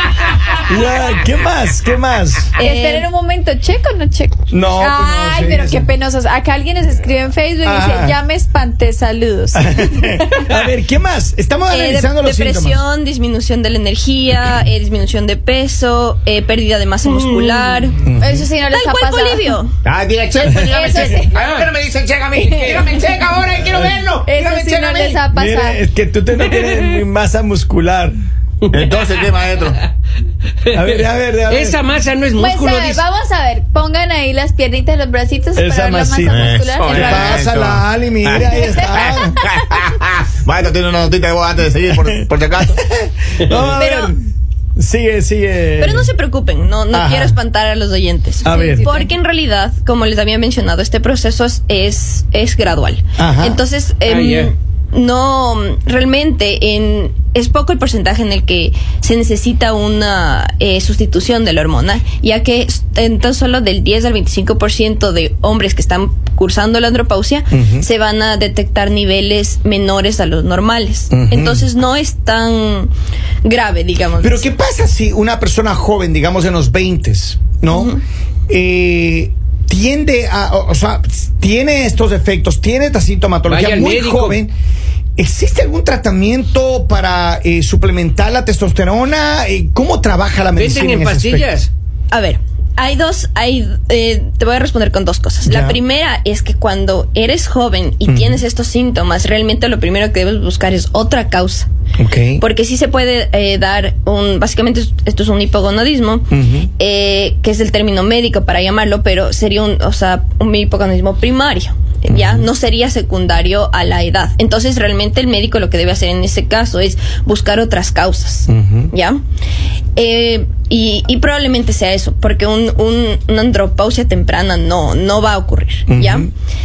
Ya, ¿Qué más? ¿Qué más? Eh, Esperen un momento, ¿check o no check? No, pues no, Ay, sí, pero sí. Ah. qué penosos. Acá alguien les escribe en Facebook y Ajá. dice, ya me espanté, saludos. A ver, ¿qué más? Estamos Eh, de- analizando Ah, los depresión, síntomas. disminución de la energía, eh, disminución de peso, eh, pérdida de Mm. masa muscular. Eso sí no Tal les ha cual pasado. Polivio. Ah, dile check, pues, dígame Eso check. sí. Ay, pero me dicen check a mí. Dígame check ahora, quiero verlo. Eso Dígame sí check no a mí. les ha pasado. Mire, es que tú te- no tienes ni masa muscular. Entonces, ¿qué, maestro? A ver, a ver, a ver. Esa masa no es Pues, músculo. eh, a ver, dice. vamos a ver, pongan ahí las piernitas, los bracitos Esa para ver la masa masita. muscular. Eso, el eh. brazo. Pásala, Ali, mira, ahí está. maestro, tiene una notita de vos antes de seguir, por, por si acaso. No, a Pero- ver. Sigue, sigue. Pero no se preocupen, no, no Ajá. quiero espantar a los oyentes. A ver. Porque en realidad, como les había mencionado, este proceso es, es, es gradual. Ajá. Entonces, em, Ah, ya. no, realmente en, es poco el porcentaje en el que se necesita una eh, sustitución de la hormona, ya que s- en tan solo del 10 al 25% de hombres que están cursando la andropausia se van a detectar niveles menores a los normales. Ujú. Entonces, no es tan grave, digamos. Pero ¿qué pasa si una persona joven, digamos en los 20, ¿no? Eh, tiende a, o, o sea, tiene estos efectos, tiene esta sintomatología Vaya al muy médico. joven. ¿Existe algún tratamiento para eh, suplementar la testosterona? Eh, ¿Cómo trabaja la medicina? Venden en ese aspecto? pastillas. A ver, hay dos, hay, eh, te voy a responder con dos cosas. Ya. La primera es que cuando eres joven y tienes estos síntomas, realmente lo primero que debes buscar es otra causa. Ok. Porque sí se puede eh, dar un, básicamente es- esto es un hipogonadismo, Ujú. eh, que es el término médico para llamarlo, pero sería un, o sea, un hipogonadismo primario, ya no sería secundario a la edad. Entonces realmente el médico lo que debe hacer en ese caso es buscar otras causas, ya. Eh, y, y probablemente sea eso, porque un, un- una andropausia temprana no, no va a ocurrir, ¿ya? Ujú.